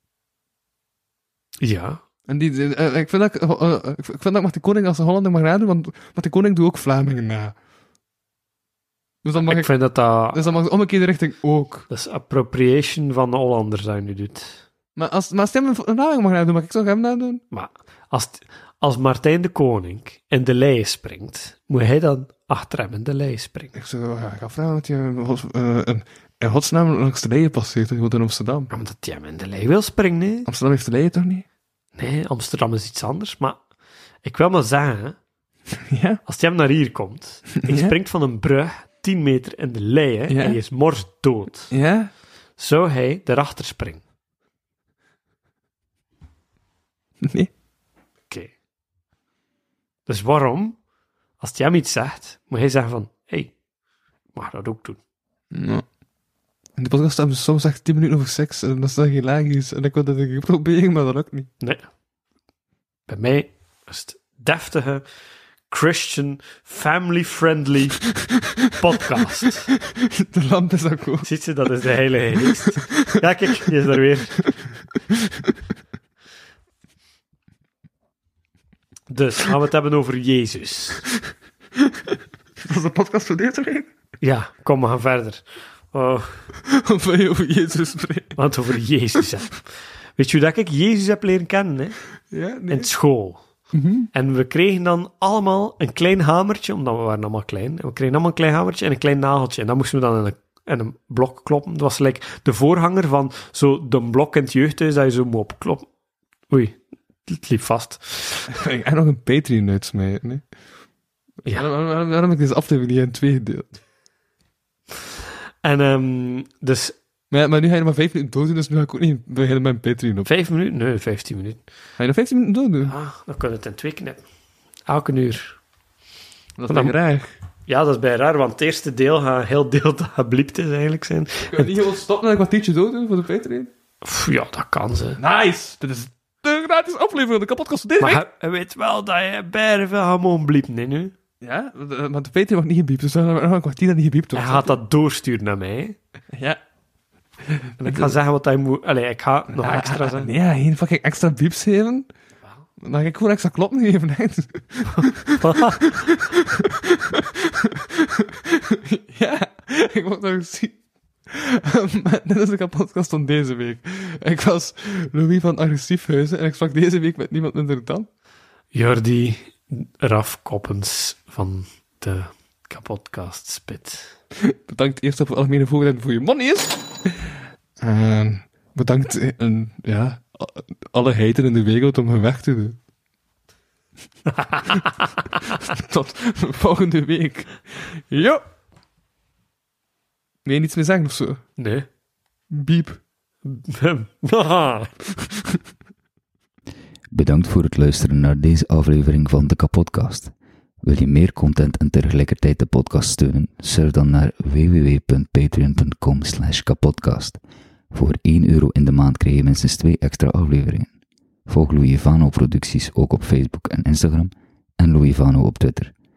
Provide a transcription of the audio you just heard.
Ja. En die, die- eh, ik, vind dat, ik- eh, eh, ik vind dat ik Martin Koning als een Hollander mag nadoen, want Martin Koning doet ook Vlamingen na. Dus dan mag ik, ik, vind dat dat... dus dan mag ik de omgekeerde richting ook. Dat is appropriation van de Hollanders dat je nu doet. Maar als, maar als hij hem een Vlaming mag nadoen, mag ik zo hem nadoen? Maar als, het- als Martijn de Koning in de lei springt, moet hij dan achter hem in de lei springen. Ik zeg, "Oh, ja, ik ga vragen wat je in gods- eh, in- in godsnaam langs de leien passeert. Je woont in Amsterdam. Ja, Omdat hij hem in de lei wil springen, nee. Amsterdam heeft de leien toch niet? Nee, Amsterdam is iets anders. Maar ik wil maar zeggen, hè, Ja. als hij hem naar hier komt, hij Ja. springt van een brug 10 meter in de lei hè, Ja. en hij is mors dood. Ja? Zou hij erachter springen? Nee. Oké. Dus waarom, als hij hem iets zegt, moet hij zeggen van, hé, hey, ik mag dat ook doen. No. In de podcast hebben ze soms echt 10 minuten over seks en dat is dan hilarisch. En ik wil dat ik probeer, maar dat lukt niet. Nee. Bij mij is het deftige, Christian, family-friendly podcast. De lamp is akkoord. Ziet ze, dat is de heilige geest. Ja, kijk, die is er weer. Dus, gaan we het hebben over Jezus. Dat is de podcast voor deze week. Ja, kom, we gaan verder. Oh, Of wil je over Jezus spreken? want over Jezus. hè. Weet je hoe dat ik Jezus heb leren kennen? Hè? Ja, In nee. school. En we kregen dan allemaal een klein hamertje, omdat we waren allemaal klein. En we kregen allemaal een klein hamertje en een klein nageltje. En dat moesten we dan in een, in een blok kloppen. Dat was like de voorhanger van zo de blok in het jeugdhuis dat je zo moet opkloppen. Oei, het liep vast. Ik heb nog een Patreon uitsmijten. Nee? Ja. Waarom, waarom, waarom heb ik deze aflevering niet in twee gedeeld? En ehm, dus Maar, maar nu ga je er maar vijf minuten dood doen, dus nu ga ik ook niet beginnen met een Patreon op. vijf minuten? Nee, vijftien minuten. Ga je nog 15 minuten dood doen? Ah, dan kunnen we het in twee knippen. Elke uur. dat is dan- graag. Ja, dat is bij raar, want het eerste deel gaat heel deel dat gebliept is eigenlijk zijn. Kun je niet gewoon stoppen en een kwartiertje dood doen voor de Patreon? Pff, ja, dat kan ze. Nice! Dit is de gratis aflevering van de kapotkast van deze Maar week. hij- hij weet wel dat je bijna veel hamon bliept, nee nu? Ja, maar de Patreon wordt niet gebiept, dus dan hebben we nog een kwartier dat niet gebiept Hij wordt. gaat dat doorsturen naar mij. Ja. En ik ga zeggen wat hij moet... Allee, ik ga nog extra Ah, zeggen. Nee, ja, geen fucking extra bieps geven. Dan ga ik gewoon extra kloppen geven. hè. ja, ik word nog eens zien. Maar Dit is de podcast van deze week. Ik was Louis van Agressiefhuizen en ik sprak deze week met niemand minder dan. Jordi Raf Koppens van de kapotkast Spit. Bedankt eerst op het algemene voorbereiding voor je monies. En Ehm, bedankt eh, en, ja, a- alle heiten in de wereld om hun weg te doen. Tot volgende week. Jo! Wil je niets meer zeggen of zo? Nee. Biep. Bedankt voor het luisteren naar deze aflevering van de Kapodcast. Wil je meer content en tegelijkertijd de podcast steunen? Surf dan naar www.patreon.com slash kapodcast. Voor 1 euro in de maand krijg je minstens 2 extra afleveringen. Volg Louis Vano producties ook op Facebook en Instagram en Louis Vano op Twitter.